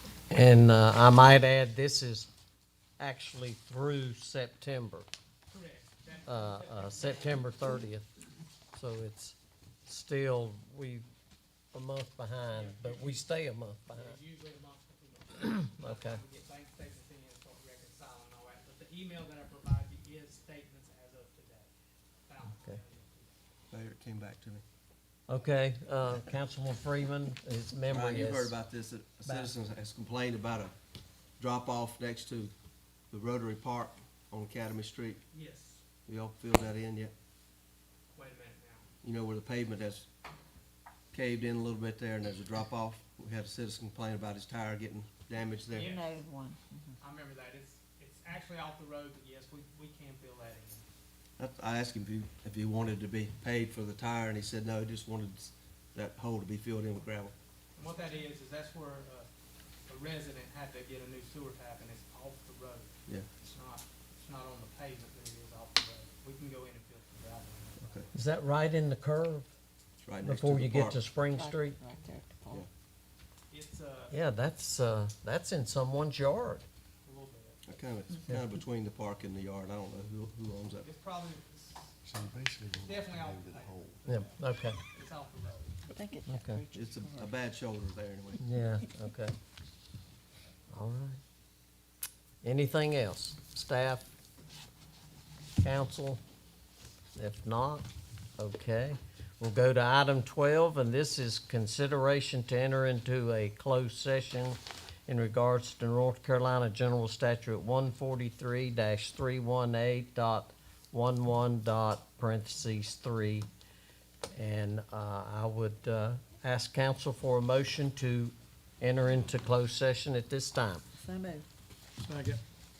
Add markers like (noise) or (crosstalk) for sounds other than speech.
And uh, I might add, this is actually through September, Correct. That- uh, uh, September 30th. So it's still, we, a month behind, but we stay a month behind. There's usually a month, two (clears throat) months. Okay. We get bank statements in, start reconciling and all that, but the email that I provide you is statements as of today. Balance Okay. as of today. Later, it came back to me. Okay, uh, Councilman Freeman, his Ryan, memory you Uh, heard is. about this, that a citizen has complained about a drop-off next to the Rotary Park on Academy Street. Yes, Have Y'all filled that in yet? wait a minute now. You know where the pavement has caved in a little bit there and there's a drop-off? We had a citizen complain about his tire getting damaged there. Yeah. No one. I remember that. It's, it's actually off the road, but yes, we, we can fill that in. That- I asked him if he, if he wanted to be paid for the tire and he said no, he just wanted s- that hole to be filled in with gravel. And what that is, is that's where uh, a resident had to get a new sewer tap and it's off the road. Yeah, It's not, it's not on the pavement, but it is off the road. We can go in and fill the gravel. in. okay. Is that right in the curve It's right next to before the you get park. to Spring Street? Right there at Yeah. the pole. It's uh, a Yeah, that's, uh, that's in someone's yard. little bit. Uh, Kind of, it's kind of between the park and the yard. I don't know who, who owns that. It's probably, it's So you basically want to Definitely get out into the the way. hole. Yeah, okay, it's off the road. I think it's that Okay. bridge. It's a, a bad shoulder there anyway. yeah, okay. All right. Anything else? Staff? Council? If not, okay. We'll go to item twelve, and this is consideration to enter into a closed session in regards to North Carolina General Statute one forty-three three one eight dot one one dot parentheses three. And, uh, I would, uh, ask council for a motion to enter into closed session at this time. So moved.